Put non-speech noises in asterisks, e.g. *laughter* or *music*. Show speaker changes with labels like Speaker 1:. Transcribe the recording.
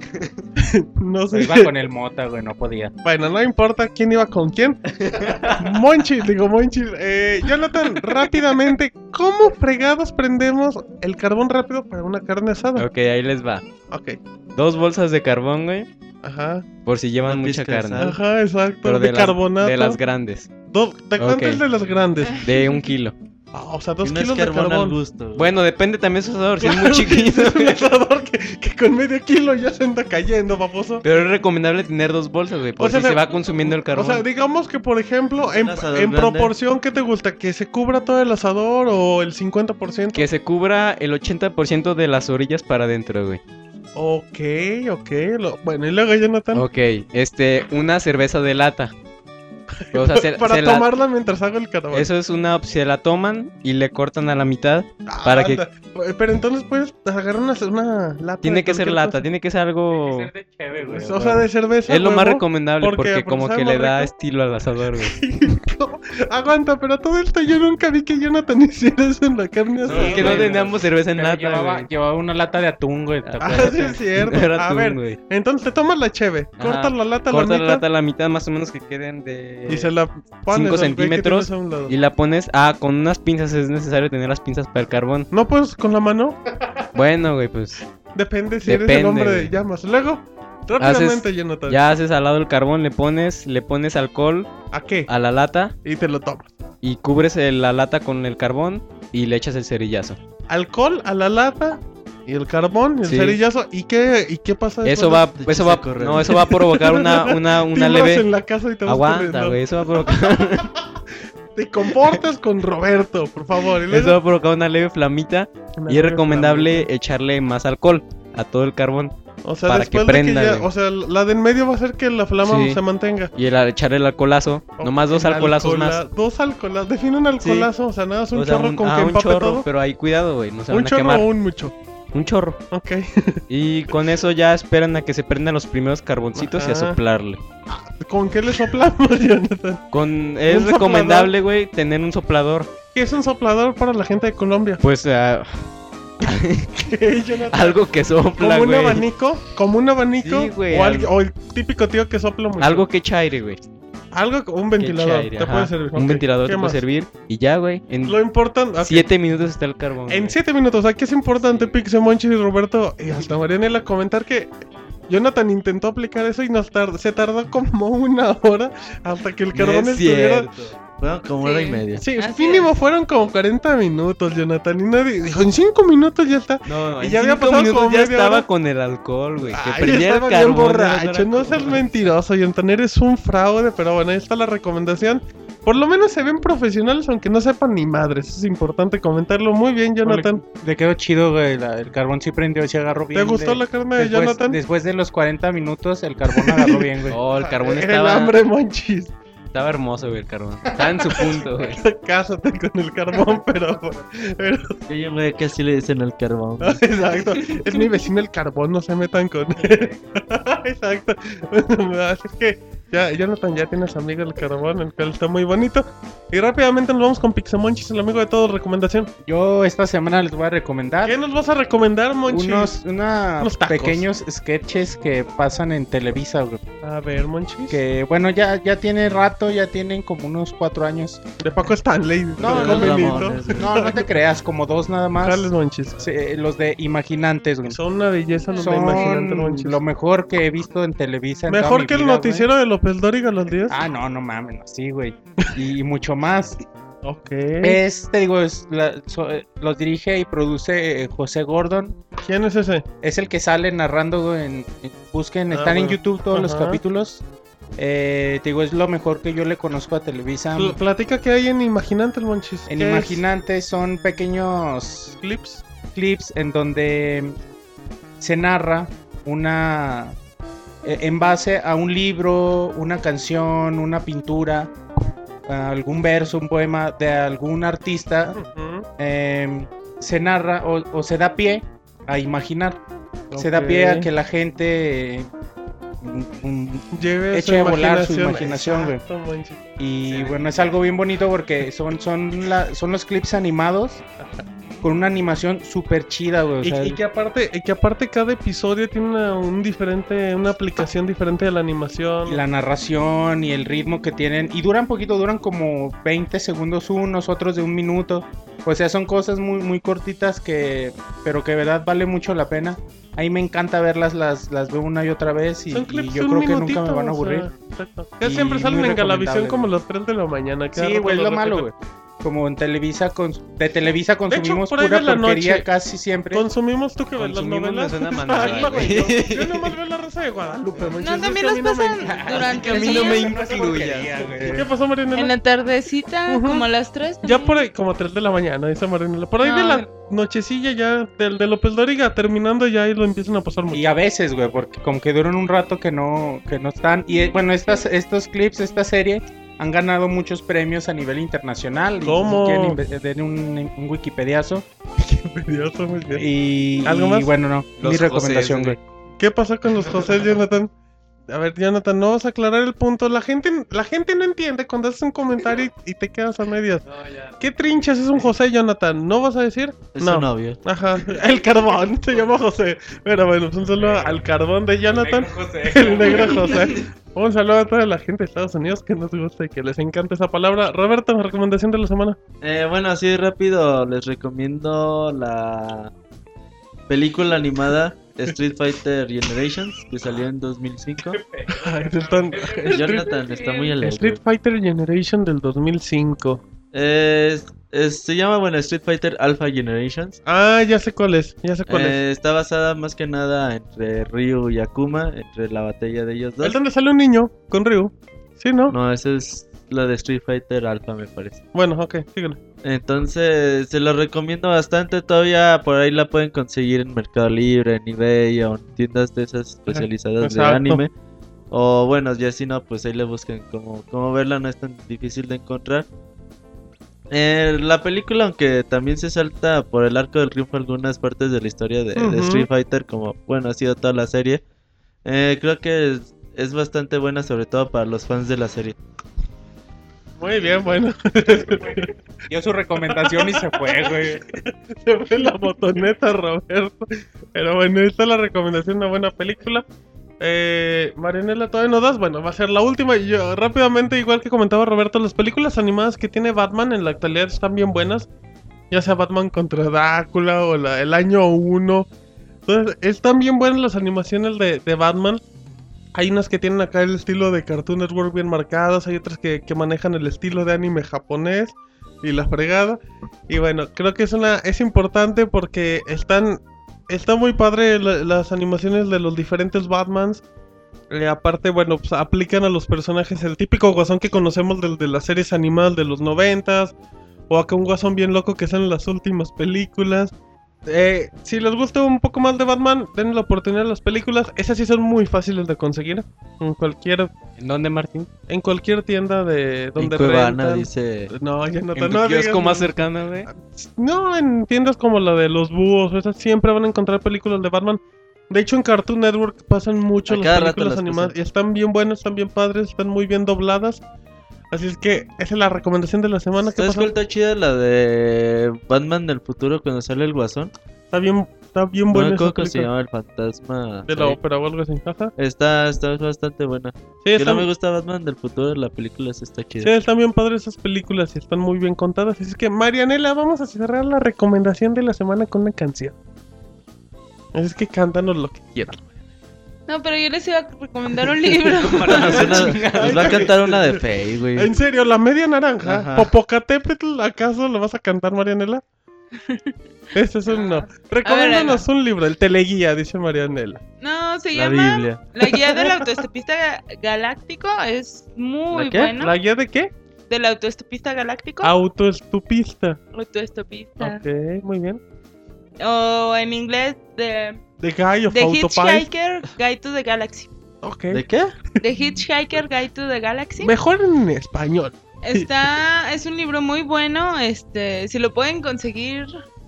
Speaker 1: No sé.
Speaker 2: Pues Iba con el mota, güey, no podía.
Speaker 1: Bueno, no importa quién iba con quién. Monchis, digo Monchis. Eh, Jonathan, rápidamente, ¿cómo fregados prendemos el carbón rápido para una carne asada?
Speaker 3: Ok, ahí les va.
Speaker 1: Ok,
Speaker 3: Dos bolsas de carbón, güey.
Speaker 1: ajá,
Speaker 3: Por si llevan
Speaker 4: Una
Speaker 3: mucha
Speaker 4: pizca de
Speaker 3: carne.
Speaker 4: sal.
Speaker 1: ajá, exacto.
Speaker 3: Pero
Speaker 1: de,
Speaker 3: de, las,
Speaker 1: carbonato.
Speaker 3: de las grandes.
Speaker 1: Dos- ¿De cuánto *laughs*
Speaker 3: Ok.
Speaker 1: es de las grandes?
Speaker 3: De un kilo.
Speaker 1: Ah, o sea, dos
Speaker 4: Tienes
Speaker 1: kilos de *laughs*
Speaker 4: carbón al
Speaker 1: carbón.
Speaker 4: gusto. güey.
Speaker 3: Bueno, depende también su sabor, si es muy
Speaker 1: Claro,
Speaker 3: chiquito.
Speaker 1: es un asador que, que con medio kilo ya se anda cayendo, baboso.
Speaker 3: Pero es recomendable tener dos bolsas, güey, por
Speaker 1: O sea,
Speaker 3: si
Speaker 1: se-
Speaker 3: se va consumiendo el carbón.
Speaker 1: O sea, digamos que, por ejemplo, en,
Speaker 4: Un asador
Speaker 1: en
Speaker 4: grande.
Speaker 1: proporción, ¿qué te gusta? ¿Que se cubra todo el asador o el 50%?
Speaker 3: que se cubra el 80% de las orillas para adentro, güey.
Speaker 1: Ok, ok. lo- Bueno, y luego, Jonathan.
Speaker 3: Ok, este, una cerveza de lata.
Speaker 1: *laughs*
Speaker 3: O sea, se-
Speaker 1: para
Speaker 3: se la-
Speaker 1: tomarla mientras hago el carnaval.
Speaker 3: Eso es una op- se la toman y le cortan a la mitad. para que-
Speaker 1: Ah, Pero entonces puedes agarrar una, una lata.
Speaker 3: Tiene
Speaker 1: de
Speaker 3: que ser
Speaker 1: cualquier
Speaker 3: lata,
Speaker 1: cosa.
Speaker 3: tiene que ser algo.
Speaker 2: Tiene que ser de chévere, güey.
Speaker 1: O sea, de cerveza.
Speaker 3: Es lo más
Speaker 1: huevo.
Speaker 3: recomendable
Speaker 1: porque,
Speaker 3: porque,
Speaker 1: pues,
Speaker 3: como
Speaker 1: sabe
Speaker 3: que le
Speaker 1: más
Speaker 3: da
Speaker 1: rico.
Speaker 3: estilo al asador, güey.
Speaker 1: Aguanta, pero todo esto yo nunca vi que Jonathan *laughs* hiciera eso en la carne
Speaker 3: No,
Speaker 1: asada.
Speaker 3: es que no
Speaker 2: güey,
Speaker 3: teníamos cerveza en
Speaker 2: Pero
Speaker 3: lata,
Speaker 2: llevaba,
Speaker 3: güey.
Speaker 2: llevaba una lata de atún, güey. ¿te
Speaker 1: *laughs* Ah,
Speaker 2: acuerdas?
Speaker 1: sí es cierto.
Speaker 3: *laughs* Era
Speaker 1: A
Speaker 3: atún,
Speaker 1: ver,
Speaker 3: güey.
Speaker 1: entonces te tomas la cheve,
Speaker 3: Ajá,
Speaker 1: cortas la lata a la
Speaker 3: Cortas
Speaker 1: mitad
Speaker 3: la lata a la mitad, más o menos que queden de.
Speaker 1: y se la pones
Speaker 3: cinco
Speaker 1: al güey que tienes
Speaker 3: centímetros
Speaker 1: a un lado.
Speaker 3: Y la pones. Ah, con unas pinzas es necesario tener las pinzas para el carbón.
Speaker 1: No puedes con la mano,
Speaker 3: Bueno, güey, pues.
Speaker 1: depende si eres el
Speaker 3: Depende,
Speaker 1: hombre de
Speaker 3: güey.
Speaker 1: llamas. Luego, rápidamente, Jonathan,
Speaker 3: Ya haces al lado el carbón, le pones, le pones alcohol
Speaker 1: ¿a qué?
Speaker 3: a la lata
Speaker 1: Y te lo tomas.
Speaker 3: y cubres el- la lata con el carbón y le echas el cerillazo.
Speaker 1: Alcohol a la lata y el carbón y el
Speaker 3: Sí.
Speaker 1: cerillazo. ¿Y qué, y qué pasa después
Speaker 3: Eso
Speaker 1: de-
Speaker 3: va,
Speaker 4: te echas
Speaker 3: eso
Speaker 4: a
Speaker 3: va,
Speaker 4: correr.
Speaker 3: no, eso va a
Speaker 1: *laughs*
Speaker 3: provocar una, una, una
Speaker 1: timbras
Speaker 3: leve.
Speaker 1: en la casa y te vas
Speaker 3: Aguanta,
Speaker 1: corriendo?
Speaker 3: güey, eso va
Speaker 1: *laughs*
Speaker 3: a provocar,
Speaker 1: Te comportas con Roberto, por favor. Y
Speaker 3: eso va
Speaker 1: luego-
Speaker 3: a provocar una leve flamita
Speaker 1: Una
Speaker 3: y es
Speaker 1: leve
Speaker 3: recomendable echarle más alcohol a todo el carbón
Speaker 1: flamita. O sea,
Speaker 3: para que
Speaker 1: después
Speaker 3: prenda,
Speaker 1: de que ya,
Speaker 3: güey.
Speaker 1: o sea, la de en medio va a hacer que la flama
Speaker 3: Sí.
Speaker 1: se mantenga.
Speaker 3: y el, echarle el alcolazo, nomás dos
Speaker 1: El
Speaker 3: alcolazos
Speaker 1: alcohola-
Speaker 3: más.
Speaker 1: Dos alcolazos, define un alcolazo, o sea, nada es un
Speaker 3: O sea,
Speaker 1: chorro
Speaker 3: un-
Speaker 1: con
Speaker 3: ah,
Speaker 1: que
Speaker 3: un
Speaker 1: empape
Speaker 3: chorro,
Speaker 1: todo.
Speaker 3: pero ahí cuidado, güey, no se
Speaker 1: Un
Speaker 3: van a
Speaker 1: chorro
Speaker 3: quemar.
Speaker 1: o un mucho.
Speaker 3: Un chorro.
Speaker 1: Ok. *laughs*
Speaker 3: Y con eso ya esperan a que se prendan los primeros carboncitos y a
Speaker 1: Ajá.
Speaker 3: soplarle.
Speaker 1: ¿Con qué le *laughs* soplamos, Jonathan?
Speaker 3: Con, es
Speaker 1: soplador?
Speaker 3: recomendable, güey, tener un soplador.
Speaker 1: ¿Qué es un soplador para la gente de Colombia? *laughs*
Speaker 3: Pues ah, *laughs*
Speaker 1: ¿Qué, Jonathan?
Speaker 3: algo que sopla,
Speaker 1: Como un
Speaker 3: güey.
Speaker 1: abanico, como un abanico,
Speaker 3: Sí, güey,
Speaker 1: o,
Speaker 3: al-
Speaker 1: alguien- o el típico tío que sopla mucho.
Speaker 3: Algo que echa aire, güey.
Speaker 1: Algo, un
Speaker 3: Que echa
Speaker 1: ventilador,
Speaker 3: aire,
Speaker 1: te
Speaker 3: ajá.
Speaker 1: puede servir.
Speaker 3: Un
Speaker 1: Ok,
Speaker 3: ventilador
Speaker 1: ¿qué
Speaker 3: te puede
Speaker 1: más?
Speaker 3: servir. Y ya, güey. En
Speaker 1: Lo importante, ok,
Speaker 3: siete minutos está el carbón.
Speaker 1: En
Speaker 3: güey.
Speaker 1: 7 minutos, aquí es importante, Pixe Monchis y Roberto y hasta Marianela comentar que Jonathan intentó aplicar eso y nos tar- se tardó como una hora hasta que el
Speaker 4: No
Speaker 1: carbón
Speaker 4: es
Speaker 1: estuviera.
Speaker 4: cierto. Fueron como hora y
Speaker 5: Sí.
Speaker 4: media.
Speaker 1: Sí,
Speaker 5: Así
Speaker 1: mínimo
Speaker 5: es.
Speaker 1: fueron como 40 minutos, Jonathan. Y nadie dijo, en 5 minutos ya está.
Speaker 3: No,
Speaker 1: Y
Speaker 3: en
Speaker 1: ya había
Speaker 3: cinco
Speaker 1: pasado
Speaker 3: minutos
Speaker 1: como
Speaker 3: ya
Speaker 1: media
Speaker 3: estaba
Speaker 1: hora.
Speaker 3: con el alcohol, güey. Que
Speaker 1: Ay,
Speaker 3: prendía el
Speaker 1: estaba bien
Speaker 3: carbón.
Speaker 1: borracho. No seas mentiroso, Jonathan. Eres un fraude, pero bueno, ahí está la recomendación. Por lo menos se ven profesionales, aunque no sepan ni madres. Eso es importante comentarlo muy bien, Jonathan.
Speaker 2: Le, le quedó chido, güey. la- el carbón sí prendió, se agarró bien.
Speaker 1: ¿Te gustó
Speaker 2: de-
Speaker 1: la carne de
Speaker 2: después,
Speaker 1: Jonathan?
Speaker 2: Después de los 40 minutos, el carbón agarró bien, güey.
Speaker 3: *laughs*
Speaker 1: *laughs*
Speaker 3: Oh, el carbón
Speaker 1: El
Speaker 3: estaba,
Speaker 1: hambre, Monchis.
Speaker 3: estaba hermoso, güey, el carbón. Estaba en su punto, güey.
Speaker 1: Cásate con el carbón, *laughs* pero, pero-
Speaker 4: Oye, güey, que así le dicen al
Speaker 1: *laughs*
Speaker 4: carbón.
Speaker 1: exacto. Es mi vecino el carbón, no se metan con él. *laughs* exacto. *laughs* Bueno, así es que ya, Jonathan ya tienes amigo el carbón, el cual está muy bonito. Y rápidamente nos vamos con Pixamonchis, el amigo de todos, recomendación.
Speaker 2: Yo esta semana les voy a recomendar
Speaker 1: ¿Qué nos vas a recomendar, Monchis?
Speaker 2: unos, una-
Speaker 1: Unos tacos.
Speaker 2: pequeños sketches que pasan en Televisa, güey.
Speaker 1: A ver, Monchis.
Speaker 2: Que bueno, ya, ya tiene rato, ya tienen como unos cuatro años.
Speaker 1: De Paco Stanley.
Speaker 2: No,
Speaker 1: de
Speaker 2: no, no,
Speaker 1: Comelito.
Speaker 4: mamones, güey.
Speaker 2: No, no te creas, como dos nada más.
Speaker 1: Jales, Monchis.
Speaker 2: Se- los de Imaginantes, güey.
Speaker 1: Son una belleza los de Imaginante,
Speaker 2: Son
Speaker 1: Monchis.
Speaker 2: lo mejor que he visto en Televisa. en toda
Speaker 1: Mejor
Speaker 2: mi
Speaker 1: que el
Speaker 2: vida, güey.
Speaker 1: noticiero de López Dóriga a los 10.
Speaker 2: Ah, no, no mames, no, sí, güey. Y, mucho más.
Speaker 1: Ok.
Speaker 2: Es, te digo, es la- so- eh, los dirige y produce eh, José Gordon.
Speaker 1: ¿Quién es ese?
Speaker 2: Es el que sale narrando güey, en, en- busquen,
Speaker 1: Ah,
Speaker 2: están en
Speaker 1: bueno.
Speaker 2: YouTube todos los
Speaker 1: Ajá.
Speaker 2: capítulos. Eh, te digo, es lo mejor que yo le conozco a Televisa.
Speaker 1: Pl- platica que hay en Imaginante el Monchis.
Speaker 2: En
Speaker 1: ¿Qué es?
Speaker 2: Imaginantes son pequeños
Speaker 1: clips.
Speaker 2: clips en donde se narra una eh, en base a un libro, una canción, una pintura, algún verso, un poema de algún artista, eh, se narra o, o se da pie a imaginar, se da pie a que la gente eh, mm, mm,
Speaker 1: Lleve
Speaker 2: eche a volar su imaginación, güey.
Speaker 1: Exacto, Monchis.
Speaker 2: y bueno, es algo bien bonito porque son son la- son los clips animados con una animación súper chida, güey. o
Speaker 1: Y,
Speaker 2: sea,
Speaker 1: y que aparte, y que aparte cada episodio tiene una, un diferente, una aplicación diferente de la
Speaker 2: y
Speaker 1: animación.
Speaker 2: la narración y el ritmo que tienen. Y duran poquito, duran como 20 segundos unos, otros de un minuto. O sea, son cosas muy, muy cortitas que, pero que de verdad vale mucho la pena. A mí me encanta verlas, las, las veo una y otra vez y,
Speaker 1: Son
Speaker 2: y
Speaker 1: clips de
Speaker 2: yo
Speaker 1: un
Speaker 2: creo que nunca
Speaker 1: minutito,
Speaker 2: me van a
Speaker 1: o sea,
Speaker 2: aburrir.
Speaker 1: exacto. Que
Speaker 2: Y
Speaker 1: siempre salen
Speaker 2: muy
Speaker 1: en Galavisión
Speaker 2: recomendable,
Speaker 1: como a las 3 de la mañana. cada
Speaker 2: Sí,
Speaker 1: rato
Speaker 2: güey, es
Speaker 1: los
Speaker 2: lo malo, güey.
Speaker 1: repiten.
Speaker 2: como en Televisa, cons- de Televisa consumimos
Speaker 1: por ahí
Speaker 2: pura
Speaker 1: de la
Speaker 2: porquería
Speaker 1: noche.
Speaker 2: casi siempre.
Speaker 1: Consumimos tú que ves las
Speaker 3: Consumimos
Speaker 1: novelas. *laughs*
Speaker 3: de una
Speaker 1: Ay,
Speaker 3: manera,
Speaker 1: güey,
Speaker 3: güey.
Speaker 1: Yo, yo nomás veo la raza de Guadalupe,
Speaker 2: *laughs*
Speaker 1: manches,
Speaker 5: No,
Speaker 1: es
Speaker 5: también
Speaker 1: que a
Speaker 5: los
Speaker 1: mí no me
Speaker 5: pasan
Speaker 1: encanta.
Speaker 5: durante el
Speaker 3: mí no
Speaker 5: día.
Speaker 3: me
Speaker 2: No es porquería, güey.
Speaker 1: ¿Qué pasó, Marianela?
Speaker 5: En la tardecita,
Speaker 1: Ujú.
Speaker 5: como a las 3.
Speaker 1: Ya por ahí, como 3 de la mañana, dice Marianela. Por ahí de
Speaker 5: No.
Speaker 1: la nochecilla ya, del de López Dóriga, terminando ya ahí lo empiezan a pasar mucho.
Speaker 2: Y a veces, güey, porque como que duran un rato que no, que no están. Y eh, bueno, estas, estos clips, esta serie, han ganado muchos premios a nivel internacional. Y
Speaker 1: ¿Cómo?
Speaker 2: si quieren, inve- eh, den un, un wikipediazo.
Speaker 1: Curioso, muy *laughs* bien.
Speaker 2: Y,
Speaker 1: ¿Algo
Speaker 2: y
Speaker 1: más?
Speaker 2: bueno, no.
Speaker 3: Los
Speaker 2: mi recomendación,
Speaker 3: Josés,
Speaker 2: güey.
Speaker 1: ¿Qué pasó con *laughs* los José, Jonathan? A ver, Jonathan, no vas a aclarar el punto. La gente, la gente no entiende cuando haces un comentario y, y te quedas a medias. ¿Qué trinchas es un José, Jonathan? ¿No vas a decir?
Speaker 4: Es
Speaker 1: no.
Speaker 4: un novio.
Speaker 1: Ajá. El carbón, se llama José. Pero bueno, pues un saludo al carbón de Jonathan. El negro José. Un saludo a toda la gente de Estados Unidos que nos gusta y que les encanta esa palabra. Roberto, recomendación de la semana.
Speaker 4: Eh, bueno, así rápido les recomiendo la película animada Street Fighter Generations que salió
Speaker 1: *laughs*
Speaker 4: en 2005.
Speaker 1: Ay, están-
Speaker 4: Jonathan está muy alegre.
Speaker 1: Street Fighter Generation del 2005.
Speaker 4: Eh, es- es- se llama, bueno, Street Fighter Alpha Generations.
Speaker 1: Ah, ya sé cuál es. Ya sé cuál es.
Speaker 4: Eh, está basada más que nada entre Ryu y Akuma, entre la batalla de ellos
Speaker 1: Es
Speaker 4: dos.
Speaker 1: donde sale un niño con Ryu. Sí, ¿no?
Speaker 4: No, esa es la de Street Fighter Alpha, me parece.
Speaker 1: Bueno, ok, síguelo.
Speaker 4: Entonces, se lo recomiendo bastante. Todavía por ahí la pueden conseguir en Mercado Libre, en eBay o en tiendas de esas especializadas
Speaker 1: exacto.
Speaker 4: de anime. O bueno, ya si no, pues ahí le busquen cómo, cómo verla, no es tan difícil de encontrar. Eh, la película, aunque también se salta por el arco del triunfo algunas partes de la historia de, de
Speaker 1: Ujú.
Speaker 4: Street Fighter, como bueno, ha sido toda la serie, eh, creo que es, es bastante buena, sobre todo para los fans de la serie.
Speaker 1: Muy bien, bueno.
Speaker 2: Dio su recomendación y se fue,
Speaker 3: *laughs*
Speaker 2: güey.
Speaker 1: Se fue la botoneta, Roberto. Pero bueno, esta es la recomendación, una buena película. Eh, Marianela, ¿todavía no das? Bueno, va a ser la última. Y Yo rápidamente, igual que comentaba Roberto, las películas animadas que tiene Batman en la actualidad están bien buenas. Ya sea Batman contra Drácula o la- el año 1. Entonces, están bien buenas las animaciones de, de Batman. Hay unas que tienen acá el estilo de Cartoon Network bien marcadas, hay otras que, que manejan el estilo de anime japonés y la fregada. Y bueno, creo que es una es importante porque están está muy padre la- las animaciones de los diferentes Batmans. Eh, aparte, bueno, pues aplican a los personajes el típico guasón que conocemos del- de, las series animadas de los noventas. O acá un guasón bien loco que sale en las últimas películas. Eh, si les gusta un poco más de Batman, den la oportunidad a las películas. Esas sí son muy fáciles de conseguir. En cualquier,
Speaker 3: ¿En dónde, Martín?
Speaker 1: en cualquier tienda de
Speaker 4: En
Speaker 1: donde
Speaker 4: Cuevana
Speaker 1: rentan.
Speaker 4: dice...
Speaker 1: No, ya no,
Speaker 3: En
Speaker 1: no
Speaker 3: tu kiosco
Speaker 1: digas-
Speaker 3: más cercano, güey.
Speaker 1: no, en tiendas como la de los búhos, o esas siempre van a encontrar películas de Batman. De hecho, en Cartoon Network pasan mucho
Speaker 4: A
Speaker 1: las
Speaker 4: cada rato
Speaker 1: películas
Speaker 4: las
Speaker 1: animadas.
Speaker 4: pasan.
Speaker 1: Y están bien buenas, están bien padres, están muy bien dobladas. Así es que esa es la recomendación de la semana. ¿Qué
Speaker 4: ¿Sabes
Speaker 1: pasó?
Speaker 4: cuál está chida? La de Batman del futuro cuando sale el guasón.
Speaker 1: Está bien, está bien
Speaker 4: No me
Speaker 1: buena. esa
Speaker 4: acuerdo cómo se
Speaker 1: película.
Speaker 4: llama el fantasma.
Speaker 1: de la
Speaker 4: Ay,
Speaker 1: ópera o algo así. Ajá.
Speaker 4: Está, está bastante buena.
Speaker 1: Sí,
Speaker 4: Que no
Speaker 1: están,
Speaker 4: me gusta Batman del futuro, la película sí está
Speaker 1: sí,
Speaker 4: chida.
Speaker 1: están bien padres esas películas y están muy bien contadas. Así es que, Marianela, vamos a cerrar la recomendación de la semana con una canción. Así es que cántanos lo que quieras.
Speaker 5: No, pero yo les iba a recomendar
Speaker 1: *laughs*
Speaker 5: un libro.
Speaker 4: Nos va a cantar una de Faye, güey.
Speaker 1: En serio, la media naranja.
Speaker 4: Ajá.
Speaker 1: Popocatépetl, ¿acaso lo vas a cantar, Marianela?
Speaker 5: *laughs*
Speaker 1: Este es un
Speaker 5: Ah.
Speaker 1: no. Recomiéndanos un libro, el teleguía, dice Marianela.
Speaker 5: No, se
Speaker 4: La
Speaker 5: llama
Speaker 4: Biblia.
Speaker 5: La guía del autoestopista ga- galáctico. Es muy
Speaker 1: ¿La qué?
Speaker 5: bueno.
Speaker 1: ¿La guía de qué?
Speaker 5: Del autoestopista galáctico.
Speaker 1: Autoestupista.
Speaker 5: Autoestopista.
Speaker 1: Ok, muy bien.
Speaker 5: O en inglés, The,
Speaker 1: The Guy of
Speaker 5: the
Speaker 1: Autopies.
Speaker 5: Hitchhiker Guide to the Galaxy.
Speaker 3: ¿Eh?
Speaker 1: Ok.
Speaker 4: ¿De qué?
Speaker 5: The Hitchhiker Guide to the Galaxy.
Speaker 1: Mejor en español.
Speaker 5: Está, es un libro muy bueno, este, si lo pueden conseguir,